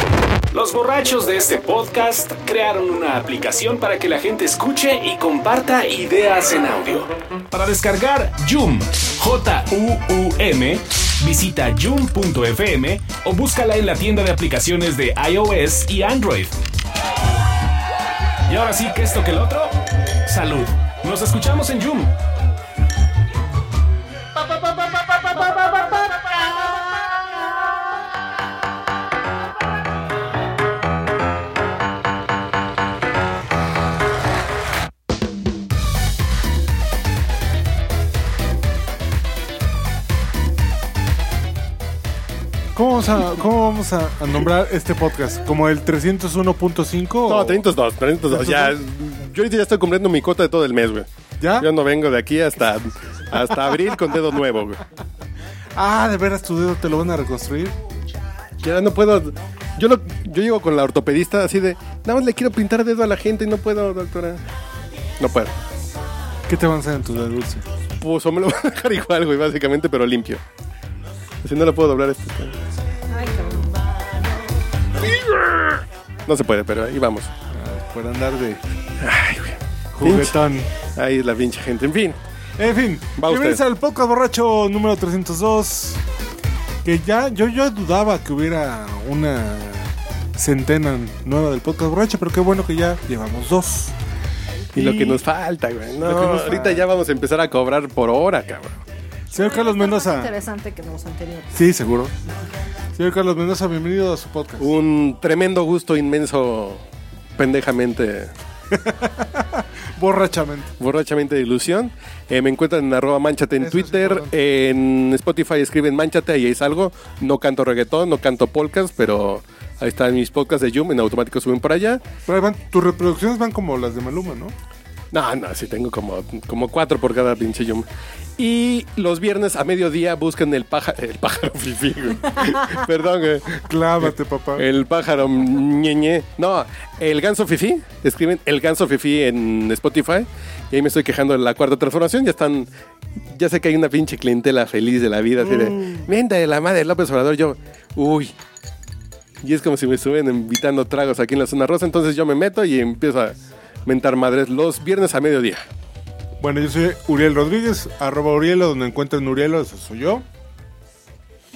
Los borrachos de este podcast crearon una aplicación para que la gente escuche y comparta ideas en audio. Para descargar Joom, J-U-U-M, visita joom.fm o búscala en la tienda de aplicaciones de iOS y Android. Y ahora sí que esto que el otro, salud. Nos escuchamos en Joom. ¿Cómo vamos a, cómo vamos a, a nombrar este podcast? ¿Como el 301.5? No, o- 302, 302. Ya, yo ahorita ya estoy cumpliendo mi cuota de todo el mes, güey. ¿Ya? Yo no vengo de aquí hasta, hasta abril con dedo nuevo, güey. Ah, de veras, tu dedo te lo van a reconstruir. Ya no puedo. Yo, lo, yo llego con la ortopedista así de. Nada más le quiero pintar dedo a la gente y no puedo, doctora. No puedo. ¿Qué te van a hacer en tu dedo dulce? Pues o me lo van a dejar igual, güey, básicamente, pero limpio. Así no lo puedo doblar este. No se puede, pero ahí vamos. Por andar de juguetón. Ahí es la pinche gente. En fin. En fin, Va bienvenidos usted. al podcast borracho número 302. Que ya, yo, yo dudaba que hubiera una centena nueva del podcast borracho, pero qué bueno que ya llevamos dos. Y lo que nos falta, güey. No, Lo que nos ahorita falta. ya vamos a empezar a cobrar por hora, cabrón. Señor Carlos Es Mendoza. interesante que los anteriores. Sí, seguro. Señor Carlos Mendoza, bienvenido a su podcast. Un tremendo gusto inmenso, pendejamente, Borrachamente. borrachamente de ilusión. Eh, me encuentran en arroba manchate en Eso es Twitter, en Spotify escriben manchate, ahí es algo. No canto reggaetón, no canto podcast, pero ahí están mis podcasts de Zoom, en automático suben para allá. Pero ahí van- tus reproducciones van como las de Maluma, ¿no? No, no, sí tengo como, como cuatro por cada pinche Zoom. Y los viernes a mediodía buscan el, paja- el pájaro fifí, güey. Perdón, güey. Clávate, papá. El pájaro ñeñe. No, el ganso fifi. Escriben el ganso fifi en Spotify. Y ahí me estoy quejando de la cuarta transformación. Ya están. Ya sé que hay una pinche clientela feliz de la vida. Así de. Mm. Venda de la madre de López Obrador. Yo. Uy. Y es como si me estuvieran invitando tragos aquí en la zona rosa. Entonces yo me meto y empiezo a mentar madres los viernes a mediodía. Bueno, yo soy Uriel Rodríguez, arroba Urielo, donde encuentran Urielo, eso soy yo.